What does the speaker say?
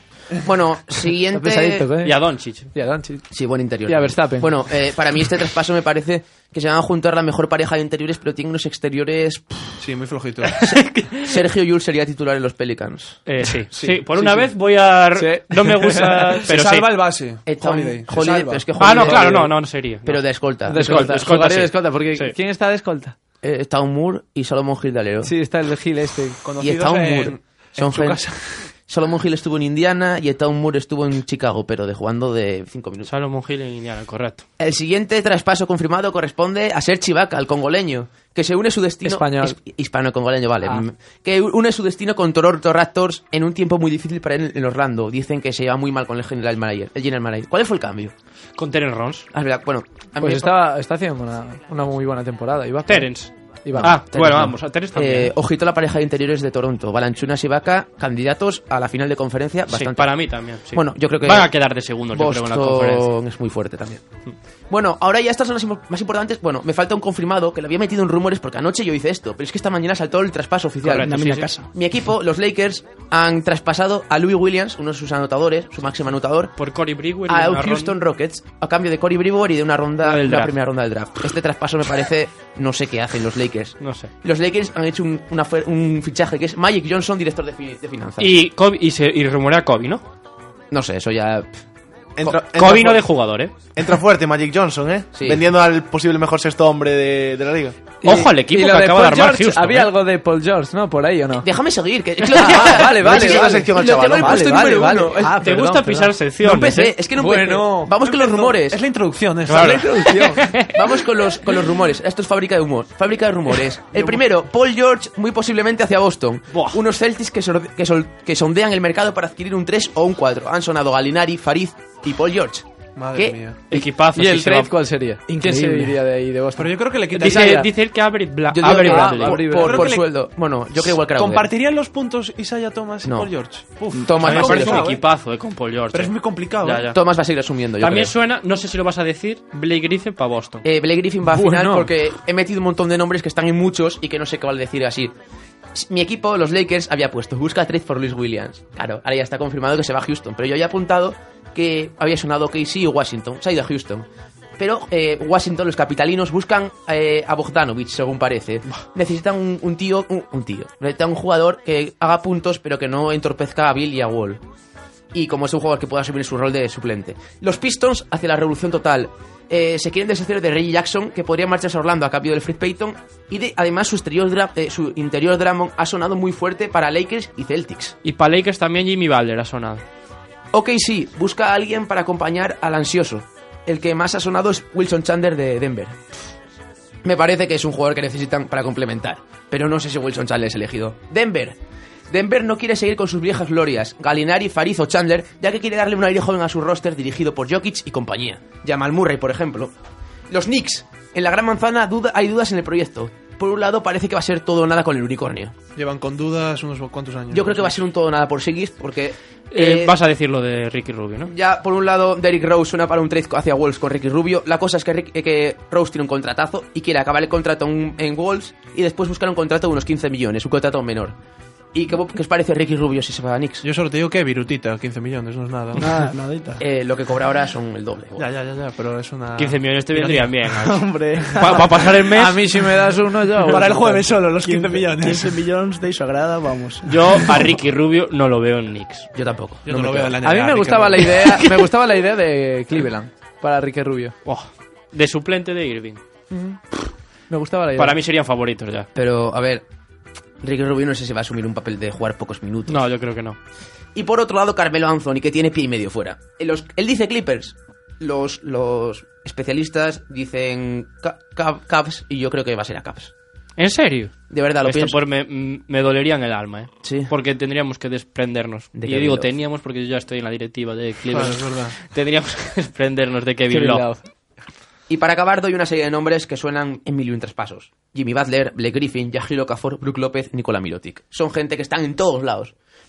Bueno, Está pesadito, siguiente... ¿eh? Y a Doncic. Y a Doncic. Sí, buen interior. Y a Verstappen. Bueno, eh, para mí este traspaso me parece que se van a juntar la mejor pareja de interiores, pero tienen unos exteriores... pff, Sí, muy flojito. Sergio Yul sería titular en los Pelicans. Eh, sí. sí. por una vez voy a... Sí. No me gusta... Se pero sí. salva el base. Eh, Tom- Holiday. Se Holiday, salva. pero es que Ah, no, Holiday- claro, no, no, no sería. Pero No. de escolta. De escolta. escolta, escolta, Jugaría de sí. escolta, porque Sí. ¿quién está de escolta? Eh, está Moore y Salomón Gildalero. Sí, está el Gil este. y Conocidos está en- Moore. Son en su gen- casa. Solomon Hill estuvo en Indiana y Town Moore estuvo en Chicago, pero de jugando de 5 minutos. Salomon Hill en Indiana, correcto. El siguiente traspaso confirmado corresponde a Ser Chivaca, al congoleño, que se une su destino... Español. His- Hispano-congoleño, vale. Ah. Mm, Que une su destino con Toronto Raptors en un tiempo muy difícil para él en Orlando. Dicen que se lleva muy mal con el general manager. El general manager. ¿Cuál fue el cambio? Con Terence Rons. Ah, es verdad, bueno... a mí Pues me- estaba, está haciendo una, una muy buena temporada. Ibaka. Terence. Ibaka. Ah, Terence bueno, no. vamos, a Terence también. Eh, ojito a la pareja de interiores de Toronto. Balanchunas y Vaca, candidatos a la final de conferencia. Sí, Bastante. para mí también. sí. Bueno, yo creo que- Van a quedar de segundos, yo creo, en la conferencia. Boston es muy fuerte también. Bueno, ahora ya estas son las im- más importantes. Bueno, me falta un confirmado que lo había metido en rumores porque anoche yo hice esto, pero es que esta mañana saltó el traspaso oficial. Correcto, Na sí, miña sí. casa. Mi equipo, los Lakers, han traspasado a Louis Williams, uno de sus anotadores, su máximo anotador, Por Corey Brewer y a una Houston ronda- Rockets a cambio de Corey Brewer y de una ronda, La del de la draft. primera ronda del draft. Este traspaso me parece, no sé qué hacen los Lakers. No sé. Los Lakers han hecho un, una fe- un fichaje que es Magic Johnson, director de, fi- de finanzas. Y, Kobe, y, se, y rumorea Kobe, ¿no? no sé, eso ya. pff, Entra, entra Kobe no fu- de jugador, ¿eh? entra fuerte Magic Johnson, ¿eh? Sí. Vendiendo al posible mejor sexto hombre de, de la liga. Ojo al equipo y lo que acaba Paul de armar George, Houston, Había ¿eh? algo de Paul George, ¿no? Por ahí o no. Déjame seguir, que. Ah, vale, No vale. eches la vale. sección al Lo tengo chaval, en el vale, puesto vale, número vale. uno. Ah, Te perdón, gusta perdón. pisar secciones. No empecé, ¿eh? es que no empecé. Vamos con los rumores. Es la introducción, es Claro. la introducción. Vamos con los, con los rumores. Esto es fábrica de humor. Fábrica de rumores. El primero, Paul George, muy posiblemente hacia Boston. Buah. Unos Celtics que, sor- que, sol- que sondean el mercado para adquirir un 3 o un 4. Han sonado Galinari, Farid y Paul George. Madre ¿Qué? mía. Equipazo. ¿Y sí, el se trade va- cuál sería? ¿Quién se Increíble. iría de ahí, de Boston? Pero yo creo que le quitaría... Dice, dice él que abre, Bla- Yo digo abre que- Bradley. por- Bradley. por, Creo por que le- suelo. Bueno, yo creo que ¿eh? ¿Compartirían los puntos Isaiah Thomas y No. Paul George? Uf, Además, Thomas va a es ser un complicado, equipazo, ¿eh? Con Paul George. Pero es eh. muy complicado, Ya, ¿eh? ya. Thomas va a seguir asumiendo. Yo También creo. suena, no sé si lo vas a decir, Blake Griffin para Boston. Eh, Blake Griffin va a Bueno. final porque he metido un montón de nombres que están en muchos y que no sé qué vale decir así. S- Mi equipo, los Lakers, había puesto busca trade por Luis Williams. Claro, ahora ya está confirmado que se va a Houston, pero yo había apuntado que había sonado KC o Washington. Se ha ido a Houston. Pero eh, Washington, los capitalinos, buscan eh, a Bogdanovich, según parece. Necesitan un, un tío, un, un tío. Necesitan un jugador que haga puntos, pero que no entorpezca a Bill y a Wall y como es un jugador que pueda asumir su rol de suplente. Los Pistons hacia la revolución total. Eh, se quieren deshacer de Reggie Jackson, que podría marcharse a Orlando a cambio del Fred Payton. Y de- además su exterior, dra- eh, su interior Drummond ha sonado muy fuerte para Lakers y Celtics. Y para Lakers también Jimmy Butler ha sonado. Ok, sí, busca a alguien para acompañar al ansioso. El que más ha sonado es Wilson Chandler de Denver. Me parece que es un jugador que necesitan para complementar, pero no sé si Wilson Chandler es elegido. Denver. Denver no quiere seguir con sus viejas glorias, Galinari, Fariz o Chandler, ya que quiere darle un aire joven a su roster dirigido por Jokic y compañía. Jamal Murray, por ejemplo. Los Knicks. En la Gran Manzana duda- hay dudas en el proyecto. Por un lado parece que va a ser todo o nada con el unicornio. Llevan con dudas unos cuantos años. Yo creo que va a ser un todo o nada por Sigis, porque... Eh, eh, vas a decir lo de Ricky Rubio, ¿no? ya, por un lado, Derrick Rose suena para un trade hacia Wolves con Ricky Rubio. La cosa es que, Rick- eh, que Rose tiene un contratazo y quiere acabar el contrato en, en Wolves y después buscar un contrato de unos 15 millones, un contrato menor. ¿Y qué, qué os parece Ricky Rubio si se va a Knicks? Yo solo te digo que virutita, 15 millones, no es nada. Nada, nadita. Eh, lo que cobra ahora son el doble. Ya, ya, ya, ya, pero es una... 15 millones te vendrían bien. Hombre. Para pasar el mes, A mí si me das uno yo... Para el jueves solo, los 15 millones. 15 millones de iso agrada, vamos. yo a Ricky Rubio no lo veo en Knicks. Yo tampoco. Yo no lo veo en la A mí me gustaba la idea, me gustaba la idea de Cleveland para Ricky Rubio. Oh, de suplente de Irving. Me gustaba la idea. Para mí serían favoritos ya. Pero, a ver, Ricky Rubio no sé si va a asumir un papel de jugar pocos minutos. No, yo creo que no. Y por otro lado, Carmelo Anthony, que tiene pie y medio fuera. Eh, los- él dice Clippers. los, los especialistas dicen ca- ca- Cavs y yo creo que va a ser a Cavs. ¿En serio? De verdad, lo Esto pienso. por- me, me dolería en el alma, ¿eh? Sí. Porque tendríamos que desprendernos. De y Kevin digo Love. teníamos porque yo ya estoy en la directiva de Claro, Cleveland. es verdad. tendríamos que desprendernos de Kevin, Love. Y para acabar doy una serie de nombres que suenan en mil y un traspasos. Jimmy Butler, Blake Griffin, Jahlil Okafor, Brook López, Nikola Mirotic. Son gente que están en todos lados.